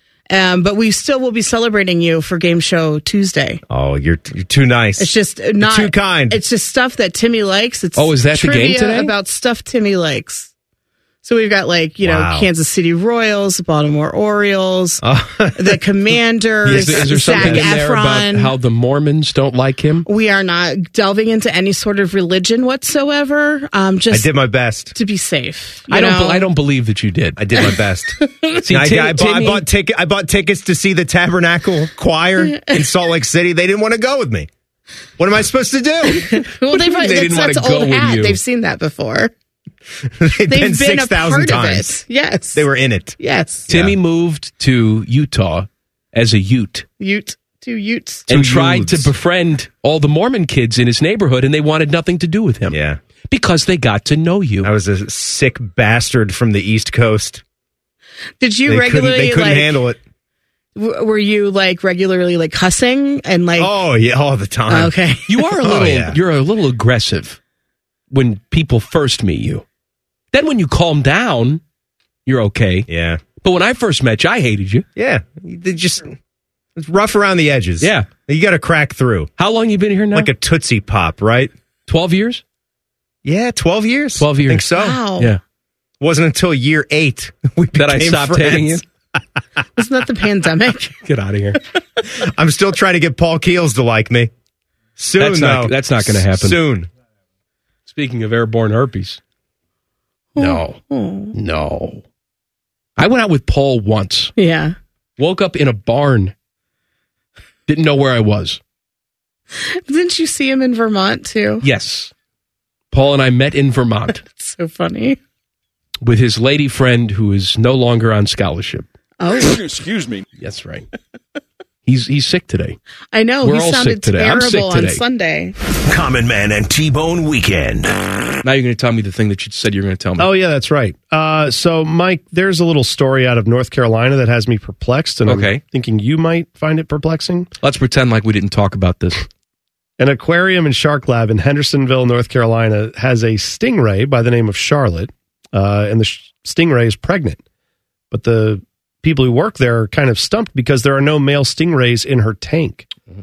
Um, but we still will be celebrating you for game show Tuesday. Oh, you're you're too nice. It's just not too kind. It's just stuff that Timmy likes. It's Oh, is that the game trivia today? About stuff Timmy likes. So we've got like you Wow. know Kansas City Royals, Baltimore Orioles, the Oh. Is Commanders, there, is there something Zac in there Efron. about how the Mormons don't like him? we are not delving into any sort of religion whatsoever. Um, I just did my best. to be safe. I you don't. know? be- I don't believe that you did. I did my best. See, I, Tim- I bought, I Timmy- bought ticket. I bought tickets to see the Tabernacle Choir in Salt Lake City. They didn't want to go with me. What am I supposed to do? Well, mean they've they that's- didn't wanna that's go old with hat. you? They've seen that before. They've They've been been, six a part thousand of times. it. Yes, They were in it. Yes, Timmy moved to Utah as a Ute. Ute, two Utes. and Two tried to youths. befriend all the Mormon kids in his neighborhood, and they wanted nothing to do with him. Yeah. Because they got to know you. I was a sick bastard from the East Coast. Did you they regularly couldn't, they couldn't like? handle it. w- were you like regularly like cussing and like? Oh yeah, all the time. okay. You are a Oh, little yeah. you're a little aggressive when people first meet you. Then when you calm down, you're okay. Yeah, But when I first met you, I hated you. yeah. They just it's rough around the edges. Yeah. you got to crack through How long you been here now? like a tootsie pop, right? twelve years? Yeah, 12 years. 12 years. I think so. Wow. Yeah. Wasn't until year eight we That I became stopped friends. dating you. Isn't that the pandemic? Get out of here. I'm still trying to get Paul Keels to like me. Soon, That's not- though. that's not gonna happen. Soon. Speaking of airborne herpes. No. No. I went out with Paul once. yeah. Woke up in a barn. Didn't know where I was. Didn't you see him in Vermont too? Yes. Paul and I met in Vermont It's so funny. with his lady friend who is no longer on scholarship. Oh, Excuse me. That's right. He's he's sick today. I know. We're he all sounded sick today. I'm terrible sick on today. Sunday. Common Man and T Bone Weekend. Now you're going to tell me the thing that you said you're going to tell me. Oh yeah, that's right. Uh, so Mike, there's a little story out of North Carolina that has me perplexed, and I'm Okay. thinking you might find it perplexing. Let's pretend like we didn't talk about this. An aquarium and shark lab in Hendersonville, North Carolina, has a stingray by the name of Charlotte, uh, and the sh- stingray is pregnant. But the people who work there are kind of stumped because there are no male stingrays in her tank.